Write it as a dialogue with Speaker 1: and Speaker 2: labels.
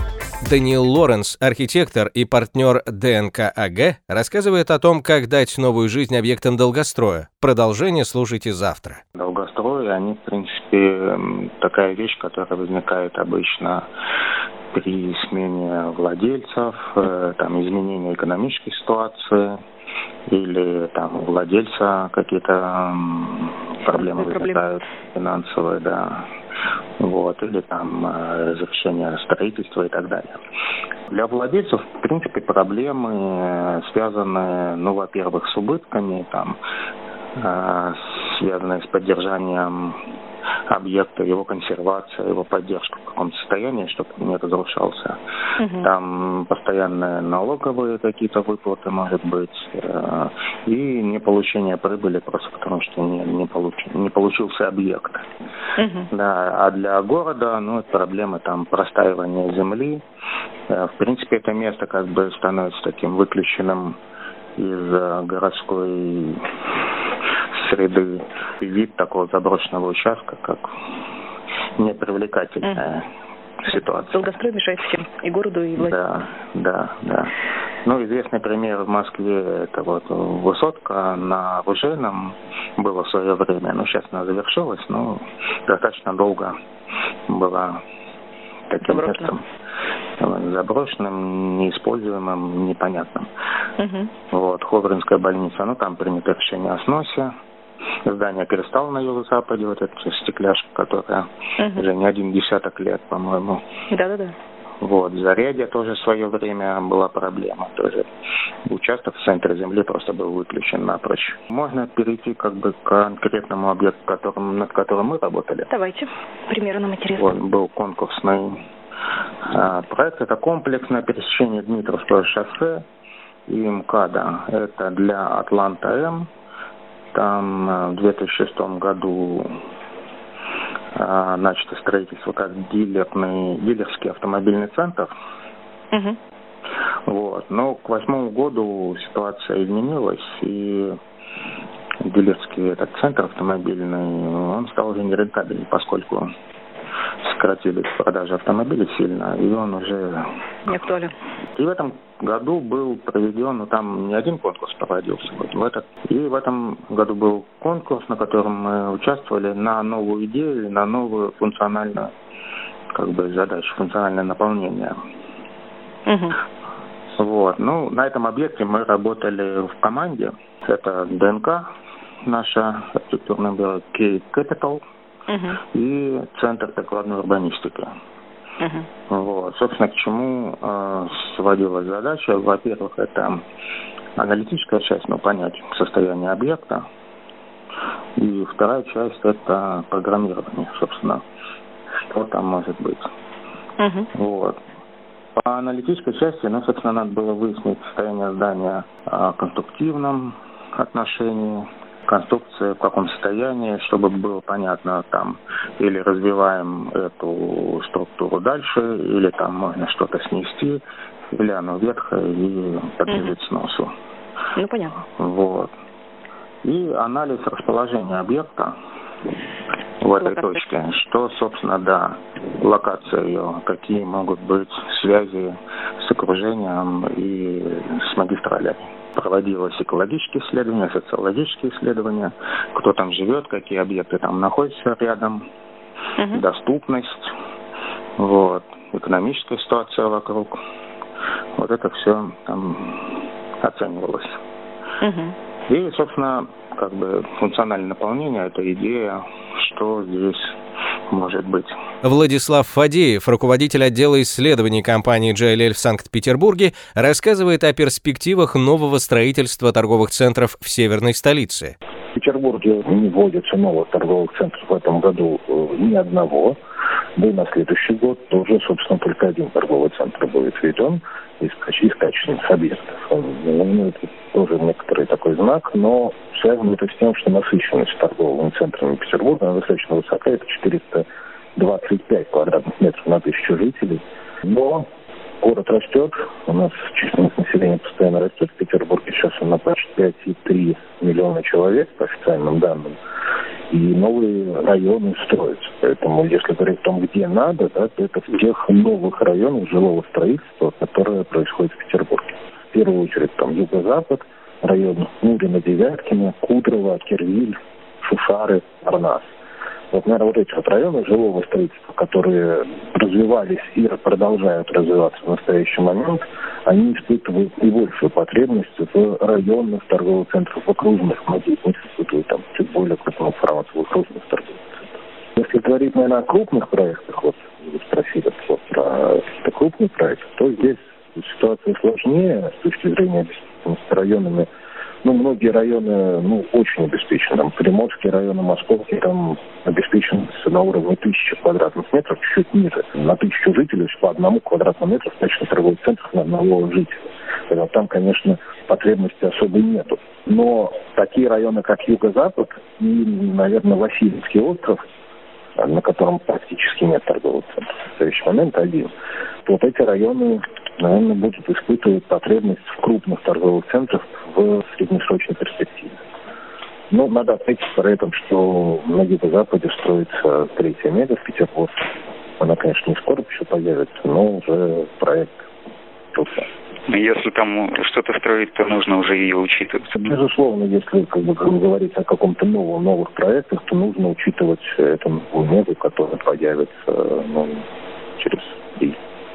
Speaker 1: Даниил Лоренс, архитектор и партнер ДНК АГ, рассказывает о том, как дать новую жизнь объектам долгостроя. Продолжение слушайте завтра.
Speaker 2: Долгострои, они, в принципе, такая вещь, которая возникает обычно при смене владельцев, э, там, изменении экономической ситуации, или там у владельца какие-то проблемы возникают финансовые, да вот, или там э, строительства и так далее. Для владельцев, в принципе, проблемы э, связаны, ну, во-первых, с убытками, там, э, связанные с поддержанием объекта, его консервация, его поддержка в каком-то состоянии, чтобы он не разрушался. Угу. Там постоянные налоговые какие-то выплаты, может быть, э, и не получение прибыли просто потому, что не, не, получ, не получился объект. Угу. Да, а для города, ну, это проблемы там простаивания земли. Э, в принципе, это место как бы становится таким выключенным из э, городской среды вид такого заброшенного участка, как непривлекательная mm. ситуация.
Speaker 3: Долгострой мешает всем, и городу, и власти.
Speaker 2: Да, да, да. Ну, известный пример в Москве, это вот высотка на Оружейном было в свое время, ну, сейчас она завершилась, но достаточно долго была таким местом заброшенным, неиспользуемым, непонятным. Угу. Вот, Ховринская больница, ну, там принято решение о сносе здание «Кристалл» на юго-западе, вот эта стекляшка, которая угу. уже не один десяток лет, по-моему.
Speaker 3: Да-да-да.
Speaker 2: Вот, в Зарядье тоже в свое время была проблема. Тоже участок в центре земли просто был выключен напрочь. Можно перейти как бы к конкретному объекту, которым, над которым мы работали.
Speaker 3: Давайте. Примерно нам интересно.
Speaker 2: Вот, был конкурсный а, проект. Это комплексное пересечение Дмитровского шоссе и МКАДа. Это для Атланта-М там э, в 2006 году э, начато строительство как дилерный, дилерский автомобильный центр. Угу. Вот. Но к восьмому году ситуация изменилась, и дилерский этот центр автомобильный, он стал уже нерентабельным, поскольку сократились продажи автомобилей сильно, и он уже...
Speaker 3: Не актуален.
Speaker 2: И в этом году был проведен, ну там не один конкурс проводился, вот в этот. И в этом году был конкурс, на котором мы участвовали на новую идею, на новую функциональную как бы задачу, функциональное наполнение. Угу. Вот. Ну, на этом объекте мы работали в команде. Это ДНК, наша архитектурная бюро, K Capital – угу. и Центр прикладной урбанистики. Угу. Вот. Собственно, к чему э, сводилась задача? Во-первых, это аналитическая часть, ну, понять состояние объекта. И вторая часть – это программирование, собственно, что там может быть. Угу. Вот. По аналитической части, ну, собственно, надо было выяснить состояние здания в конструктивном отношении, конструкция в каком состоянии, чтобы было понятно, там, или развиваем эту структуру дальше, или там можно что-то снести, или оно ветхое и подлежит сносу.
Speaker 3: Ну, понятно.
Speaker 2: Вот. И анализ расположения объекта. в этой локация. точке. Что, собственно, да, локация ее, какие могут быть связи с окружением и с магистралями. Проводилось экологические исследования, социологические исследования, кто там живет, какие объекты там находятся рядом, угу. доступность, вот, экономическая ситуация вокруг. Вот это все там оценивалось. Угу. И, собственно, как бы функциональное наполнение – это идея, что здесь может быть.
Speaker 1: Владислав Фадеев, руководитель отдела исследований компании JLL в Санкт-Петербурге, рассказывает о перспективах нового строительства торговых центров в северной столице.
Speaker 4: В Петербурге не вводится новых торговых центров в этом году э, ни одного. Да и на следующий год тоже, собственно, только один торговый центр будет введен из, из качественных объектов. Ну, это тоже некоторый такой знак, но связано это с тем, что насыщенность торговыми центрами Петербурга она достаточно высока, это 425 квадратных метров на тысячу жителей. Но город растет, у нас численность населения постоянно растет. В Петербурге сейчас он на почти 5,3 миллиона человек, по официальным данным. И новые районы строятся. Поэтому, если говорить о том, где надо, да, то это в тех новых районах жилого строительства, которое происходит в Петербурге. В первую очередь там юго-запад, район Мурина, Девяткина, Кудрово, Кирвиль, Шушары, Арнас. Вот, наверное, вот эти вот районы жилого строительства, которые развивались и продолжают развиваться в настоящий момент, они испытывают наибольшую потребность в районных торговых центрах, в окружных, не испытывают там чуть более крупного формата в окружных торговых центрах. Если говорить, наверное, о крупных проектах, вот вы спросили вот, про какие-то крупные то здесь ситуация сложнее с точки зрения с районами ну, многие районы, ну, очень обеспечены. Там Приморские районы, Московские, там обеспечены на уровне тысячи квадратных метров, чуть ниже. На тысячу жителей по одному квадратному метру торговых центрах на одного жителя. Поэтому там, конечно, потребности особой нету. Но такие районы, как Юго-Запад и, наверное, Васильевский остров, на котором практически нет торговых центров в настоящий момент один, то вот эти районы наверное, будут испытывать потребность в крупных торговых центрах в среднесрочной перспективе. Ну, надо отметить при этом, что на юго-западе строится третья мега в Петербурге. Она, конечно, не скоро еще появится, но уже проект
Speaker 5: начался. Если там что-то строить, то нужно уже ее учитывать.
Speaker 4: Безусловно, если как бы, говорить о каком-то новом, новых проектах, то нужно учитывать эту новую мегу, которая появится ну, через 3-4 года, где-то так.